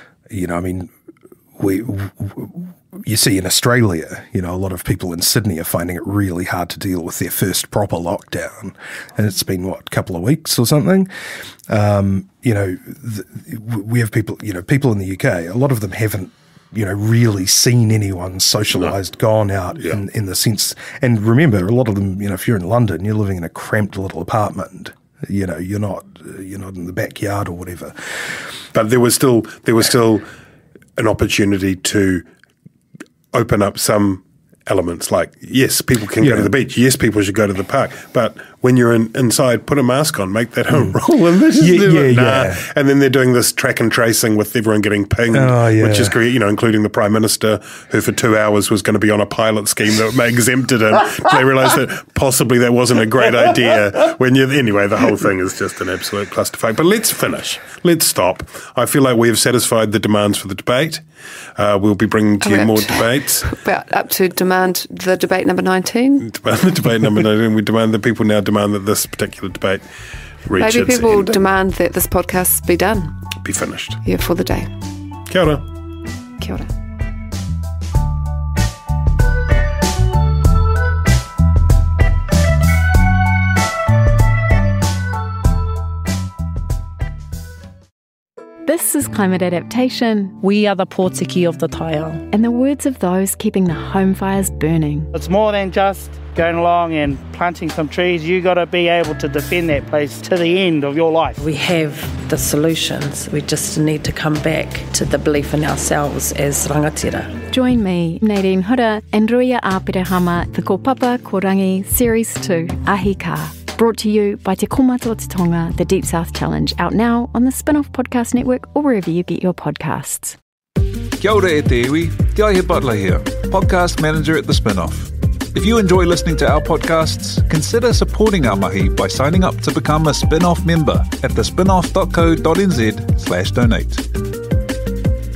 You know, I mean, we you see in Australia, you know, a lot of people in Sydney are finding it really hard to deal with their first proper lockdown, and it's been what a couple of weeks or something. Um, you know, the, we have people, you know, people in the UK. A lot of them haven't, you know, really seen anyone socialised, no. gone out yeah. in in the sense. And remember, a lot of them, you know, if you're in London, you're living in a cramped little apartment. You know, you're not you're not in the backyard or whatever. But there was still there was still an opportunity to open up some elements like yes people can yeah. go to the beach yes people should go to the park but when you're in, inside put a mask on make that a mm. rule and yeah, yeah, nah. yeah, and then they're doing this track and tracing with everyone getting pinged oh, yeah. which is great you know including the prime minister who for two hours was going to be on a pilot scheme that exempted him they realized that possibly that wasn't a great idea when you anyway the whole thing is just an absolute clusterfuck but let's finish let's stop I feel like we have satisfied the demands for the debate uh, we'll be bringing to you more debates. About up to demand the debate number 19? Demand the debate number 19. We demand that people now demand that this particular debate reach Maybe people demand that this podcast be done. Be finished. Yeah, for the day. Kia ora. Kia ora. This is climate adaptation. We are the Pōtiki of the taiao. And the words of those keeping the home fires burning. It's more than just going along and planting some trees. You got to be able to defend that place to the end of your life. We have the solutions. We just need to come back to the belief in ourselves as rangatira. Join me, Nadine Hura, and Ruia Āpirehama, the Kopapa Korangi Series 2, Ahika. Brought to you by Te Komato Te Tonga, the Deep South Challenge, out now on the Spinoff Podcast Network or wherever you get your podcasts. Kia ora e te iwi, Te Aihe Butler here. podcast manager at The Spinoff. If you enjoy listening to our podcasts, consider supporting our mahi by signing up to become a Spinoff member at thespinoff.co.nz slash donate.